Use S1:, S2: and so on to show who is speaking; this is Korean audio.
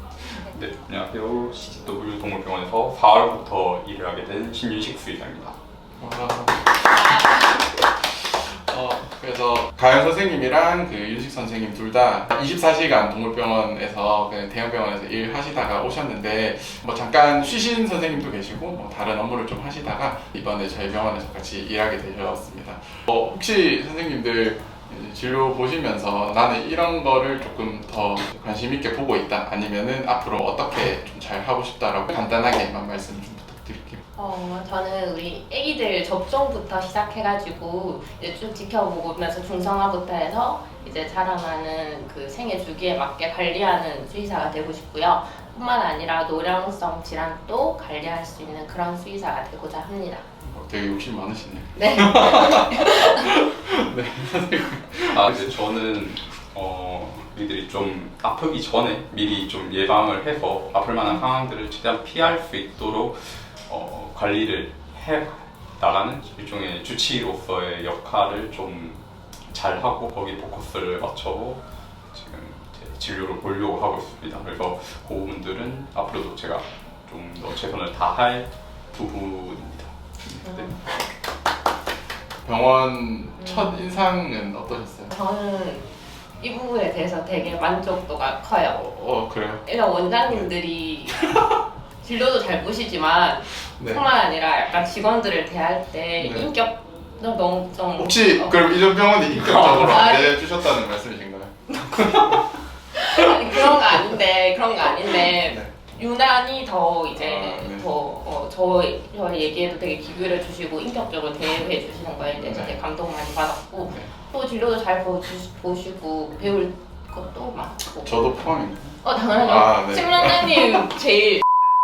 S1: 네, 안녕하세요. CGW 동물병원에서 4월부터 일을 하게 된 신윤식 수의사입니다.
S2: 와. 어, 그래서 가영 선생님이랑 그 윤식 선생님 둘 다 24시간 동물병원에서 그 대형 병원에서 일하시다가 오셨는데 뭐 잠깐 쉬신 선생님도 계시고 뭐 다른 업무를 좀 하시다가 이번에 저희 병원에서 같이 일하게 되셨습니다. 어, 혹시 선생님들 진료 보시면서 나는 이런 거를 조금 더 관심 있게 보고 있다 아니면은 앞으로 어떻게 좀 잘 하고 싶다라고 간단하게만 말씀 좀.
S3: 어, 저는 우리 아기들 접종부터 시작해가지고 이제 쭉 지켜보면서 중성화부터 해서 이제 자라나는 그 생애 주기에 맞게 관리하는 수의사가 되고 싶고요. 뿐만 아니라 노령성 질환도 관리할 수 있는 그런 수의사가 되고자 합니다.
S2: 어, 되게 욕심 많으시네.
S3: 네.
S1: 아, 근데 저는 어, 우리들이 좀 아프기 전에 미리 좀 예방을 해서 아플 만한 상황들을 최대한 피할 수 있도록 어, 관리를 해 나가는 일종의 주치의로서의 역할을 좀 잘하고 거기 포커스를 맞춰 지금 제 진료를 보려고 하고 있습니다. 그래서 그 부분들은 앞으로도 제가 좀 더 최선을 다할 부분입니다. 네.
S2: 병원 첫 인상은 어떠셨어요?
S3: 저는 이 부분에 대해서 되게 만족도가 커요.
S2: 어, 어, 그래요?
S3: 일단 원장님들이 진료도 잘 보시지만
S2: 네.
S3: 뿐만 아니라 약간 직원들을 대할 때
S2: 네.
S3: 인격도 너무 좀
S2: 혹시
S3: 어,
S2: 그럼 이전 병원이 인격적으로
S3: 아,
S2: 안 내주셨다는 말씀이신가요?
S3: 아니, 그런 거 아닌데 그런 거 아닌데
S2: 네.
S3: 유난히 더 이제
S2: 아, 네.
S3: 더저 저 얘기에도 되게 기부를 주시고 인격적으로 대우해 주시는 거에 대해서
S2: 네.
S3: 되게 감동 많이 받았고
S2: 네.
S3: 또 진료도 잘 보시, 보시고 배울 것도 많고
S2: 저도 포함입니다.
S3: 어 당연하죠
S2: 아, 네.
S3: 심원장님 제일
S1: 첫